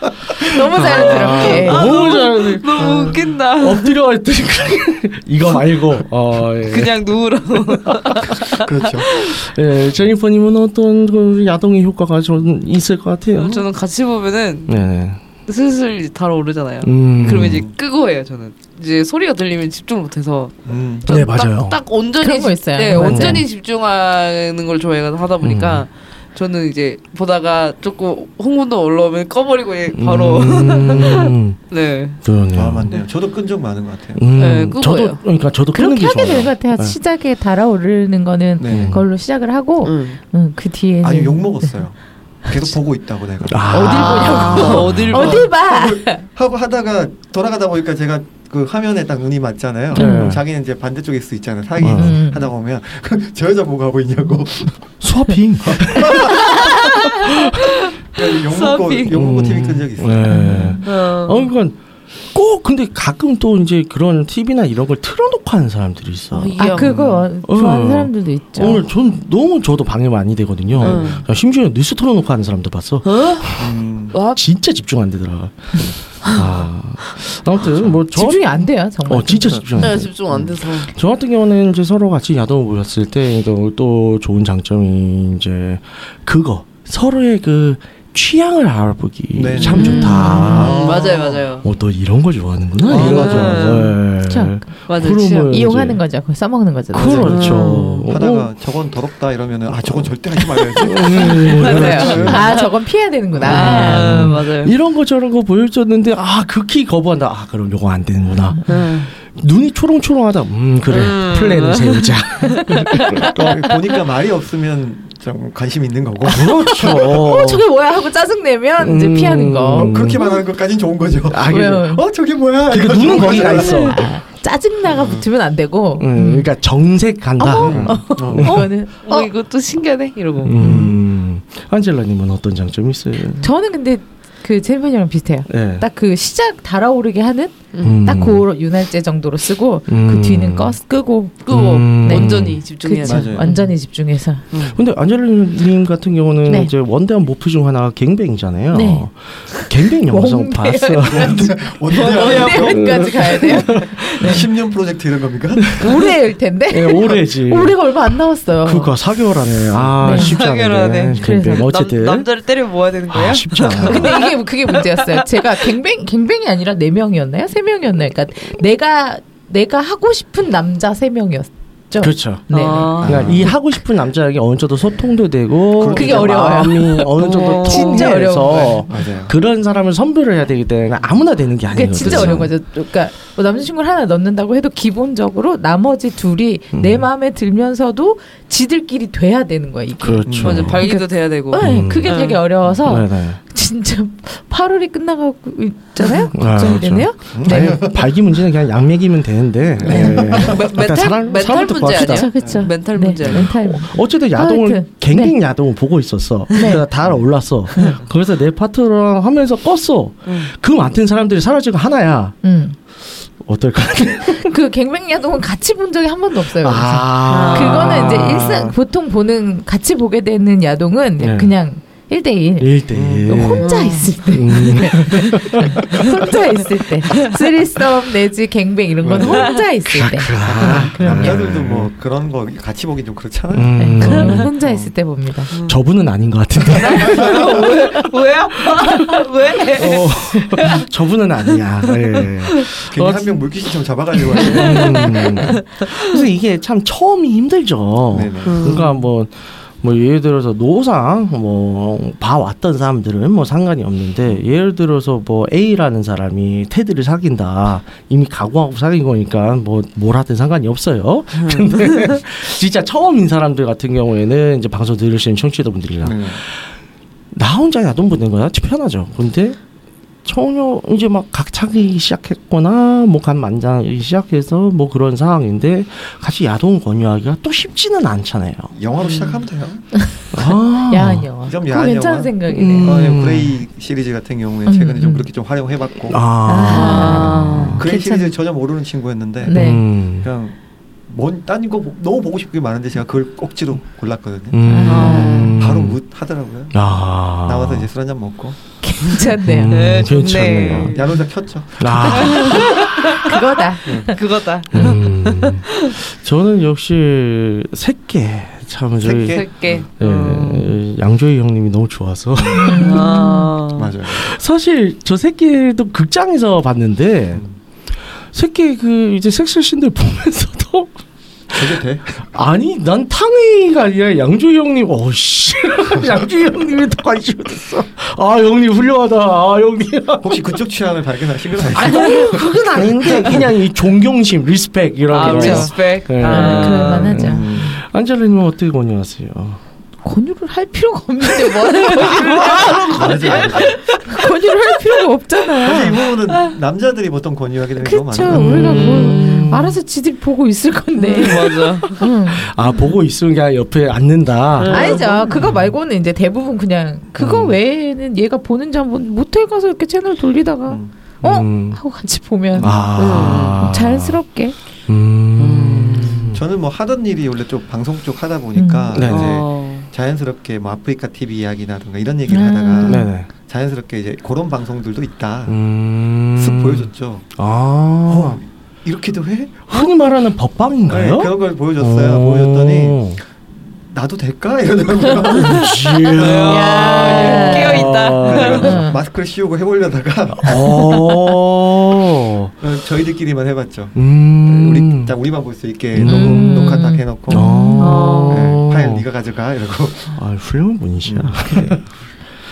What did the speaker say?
너무 아, 자연스럽게. 너무 잘하네. 아, 아. 너무 웃긴다. 엎드려 했더니 이거 말고 어 예. 그냥 누우라고. 그렇죠. 예, 제니퍼님은 어떤 그 야동의 효과가 좀 있을 것 같아요. 저는 같이 보면은 네네. 슬슬 달아오르잖아요. 음. 그러면 이제 끄고 해요 저는. 이제 소리가 들리면 집중을 못해서 음. 네, 딱- 맞아요. 딱, 온전히 그런 거 집- 있어요. 네, 맞아요. 온전히 집중하는 걸 좋아하다 보니까 저는 이제 보다가 조금 흥분도 올라오면 꺼버리고 예, 바로 음, 네. 그러네요. 아 맞네요. 저도 끈 적 많은 것 같아요. 음, 네, 그거예요. 저도 그러니까 저도 끊는 그렇게 게 하게 좋아요. 되는 것 같아요. 네. 시작에 달아오르는 거는 네. 그걸로 시작을 어, 하고 음, 그 뒤에는 아니 욕 먹었어요. 계속 보고 있다고 내가. 아. 어딜 보냐고. 어딜 봐. 하고 하다가 돌아가다 보니까 제가 그 화면에 딱 눈이 맞잖아요. 네. 그럼 자기는 이제 반대쪽에 있을 수 있잖아요. 사기 음. 하다 보면 저 여자 보고 하고 있냐고. 스와핑. 용문고 서핑. 뭐 용문고 TV 끈적 있어요. 음. 네. 어, 그러니까 꼭 근데 가끔 또 이제 그런 TV나 이런 걸 틀어놓고 하는 사람들이 있어. 아 그거 좋아하는 어. 사람들도 있죠. 오늘 전 너무 저도 방해 많이 되거든요. 네. 야, 심지어 뉴스 틀어놓고 하는 사람도 그, 봤어. 음. 진짜 집중 안 되더라. 아, 아무튼 뭐 저, 집중이 안 돼요 정말. 어 진짜 집중 안 돼. 네, 집중 안 돼서. 저 같은 경우는 이제 서로 같이 야동을 보셨을 때 또 좋은 장점이 이제 그거 서로의 그 취향을 알아보기 네. 참 좋다. 음, 맞아요, 맞아요. 어 너 이런 거 좋아하는구나. 아, 이런 거 네. 맞아요. 좋아하는 그렇죠. 맞아요. 그러면 취향. 이제- 이용하는 거죠. 그걸 써먹는 거죠. 그렇죠. 하다가 저건 더럽다 이러면은 아 저건 절대 하지 말아야지. 어. 음. 네, 맞아요. 아 저건 피해야 되는구나. 아, 맞아요. 음. 이런 거 저런 거 보여줬는데 아 극히 거부한다. 아 그럼 요거 안 되는구나. 눈이 초롱초롱하다. 음 그래 플랜을 세우자. 어, 보니까 말이 없으면 좀 관심 있는 거고. 어, 그렇죠. 저게 뭐야 하고 짜증 내면 이제 음. 피하는 거. 어, 그렇게 말하는 것까진 좋은 거죠. 아, 그죠. 왜요? 어 저게 뭐야? 그러니까 이거 눈은 좋은 거기 가 거잖아요. 있어. 짜증 나가 붙으면 안 되고. 음, 그러니까 정색 간다. 음. 어? 이거는 어, 이것도 신기하네 이러고. 음. 안젤라님은 어떤 장점이 있어요? 저는 근데 그 제니퍼님이랑 비슷해요. 예. 딱 그 시작 달아오르게 하는 음. 딱 그 윤활제 정도로 쓰고 음. 그 뒤는 꺼 끄고 끄고 음. 뭐, 온전히 집중해야 그쵸. 돼. 맞아요. 완전히 집중해서 근데 안젤라님 같은 경우는 네. 이제 원대한 모프 중 하나가 갱뱅이잖아요. 네. 갱뱅 영상 원대한 봤어. 원대야. 네, 네. 여기까지 가야 돼요. 10년 프로젝트 이런 겁니까? 올해일 텐데 예, 오래지. 올해가 얼마 안 남았어요. 그니까 4개월 안에 아 네. 쉽지 않네. 사개월하네. 갱뱅 어쨌든 남, 남자를 때려 모아야 되는 거예요? 아 쉽지 않아. 근데 이게 그게 문제였어요. 제가 갱뱅 갱뱅이 아니라 네 명이었나요? 세 명이었나요? 그러니까 내가 내가 하고 싶은 남자 세 명이었죠. 그렇죠. 네. 아. 그러니까 이 하고 싶은 남자에게 어느 정도 소통도 되고 그게 어려워요. 마음이 어느 정도 어. 진짜 통해서 어려워요. 맞아요. 그런 사람을 선별을 해야 되기 때문에 아무나 되는 게 아니에요. 그렇죠. 그게 진짜 어려운 거죠. 그러니까 뭐 남자친구를 하나 넣는다고 해도 기본적으로 나머지 둘이 내 마음에 들면서도 지들끼리 돼야 되는 거야 이게. 그렇죠. 맞아 발기도 돼야 되고. 네, 음. 그게 되게 어려워서 네, 네. 진짜 8월이 끝나가고 있잖아요. 아, 걱정이 되네요. 네. 아니요 발기 문제는 그냥 양맥이면 되는데 예. 일단 멘탈- 멘탈 사람을 듣고 문제 합시다. 아니야? 그렇죠, 그렇죠. 멘탈 네, 문제. 멘탈 문제. 어쨌든 야동을 하여튼, 네. 갱갱 야동을 보고 있었어. 그러니까 다 올랐어. 거기서 내 파트너랑 하면서 껐어. 네. 그 많은 사람들이 사라지고 하나야. 음. 어떨까? 그 갱뱅야동은 같이 본 적이 한 번도 없어요. 그래서. 아, 그거는 이제 일상 보통 보는 같이 보게 되는 야동은 네. 그냥 예. 1대1 일대 음, 일. 혼자 있을 때 음. 혼자 있을 때 쓰리썸 내지 갱뱅 이런 건 혼자 있을 때 남자들도 뭐 그런 거 같이 보기 좀 그렇잖아요. 음. 그럼 혼자 있을 때 봅니다. 저분은 아닌 것 같은데. 왜요? 왜? 어, 저분은 아니야. 예. 괜히 어, 한 명 물귀신처럼 잡아가려고 하는 음. 그래서 이게 참 처음이 힘들죠. 네네. 그러니까 뭐. 뭐 예를 들어서 노상 뭐 봐왔던 사람들은 뭐 상관이 없는데 예를 들어서 뭐 A라는 사람이 테드를 사귄다 이미 각오하고 사귄 거니까 뭐 뭘 하든 상관이 없어요. 근데 진짜 처음인 사람들 같은 경우에는 이제 방송 들으시는 청취자분들이랑 네. 나 혼자 야동 보는 거야 편하죠. 근데 전혀 이제 막 각차기 시작했거나 뭐간 만장이 시작해서 뭐 그런 상황인데 같이 야동 권유하기가 또 쉽지는 않잖아요. 영화로 시작하면 돼요. 아. 야한 영화. 좀 그거 야한 괜찮은 영화. 생각이네. 음. 어, 그레이 시리즈 같은 경우에 음, 최근에 좀 음. 그렇게 좀 아. 활용해봤고 아, 그레이 괜찮- 시리즈 전혀 모르는 친구였는데 네. 음. 그냥 뭔딴거 너무 보고 싶은 게 많은데 제가 그걸 억지로 골랐거든요. 아. 음. 바로 묻 하더라고요. 아. 나와서 이제 술 한잔 먹고 괜찮네요. 음, 네, 좋네. 괜찮네요. 야놀자 켰죠. 아. 그거다. 그거다. 음. 저는 역시 새끼 참 저희 새끼? 새끼. 예, 어. 양조희 형님이 너무 좋아서 아. 음, 맞아요. 사실 저 새끼도 극장에서 봤는데 새끼 그 이제 섹스신들 보면서도 저게 돼? 아니 난 탕웨이가 아니라 양조희 형님 어씨 양조희 형님이 더 관심이 됐어 아 형님 훌륭하다 아 형님 혹시 그쪽 취향을 발견하신 건 아니죠? 아니 그건 아닌데 그냥 이 존경심 리스펙 아, 이런 거 리스펙. 네. 아. 그럴만하죠. 음, 안젤리님은 어떻게 권유하세요? 권유를 할 필요가 없는데 뭐 하는 맞아요. 거야? 권유를 할 필요가 사실 이 없잖아. 부분은 남자들이 보통 권유하게 되는 경우가 그쵸. 음. 많아요. 우리가 뭐 알아서 지들이 보고 있을 건데. 네, 음. 맞아. 응. 아 보고 있으면 그냥 옆에 앉는다 아니죠. 그거 말고는 이제 대부분 그냥 그거 외에는 얘가 보는지 한번 모텔 가서 이렇게 채널 돌리다가 음. 어 음. 하고 같이 보면 아. 음, 자연스럽게 음. 저는 뭐 하던 일이 원래 쪽 방송 쪽 하다 보니까 음. 네네. 이제 어. 자연스럽게 뭐 아프리카 TV 이야기라든가 이런 얘기를 음. 하다가 네네 자연스럽게 이제 그런 방송들도 있다. 음. 쓱 보여줬죠. 아 어, 이렇게도 해? 흔히 말하는 네, 법밤인가요? 그런 걸 보여줬어요. 오. 보여줬더니 나도 될까 이러더라고요. 예. 야, 깨어있다. 네. 그래서 제가 음. 아, 마스크를 씌우고 해보려다가 어. 저희들끼리만 해봤죠. 음. 우리 딱 우리만 볼 수 있게 음. 녹음 녹화 딱 해놓고 아. 네, 파일 네가 음. 가져가 이러고 아, 훌륭한 분이시야.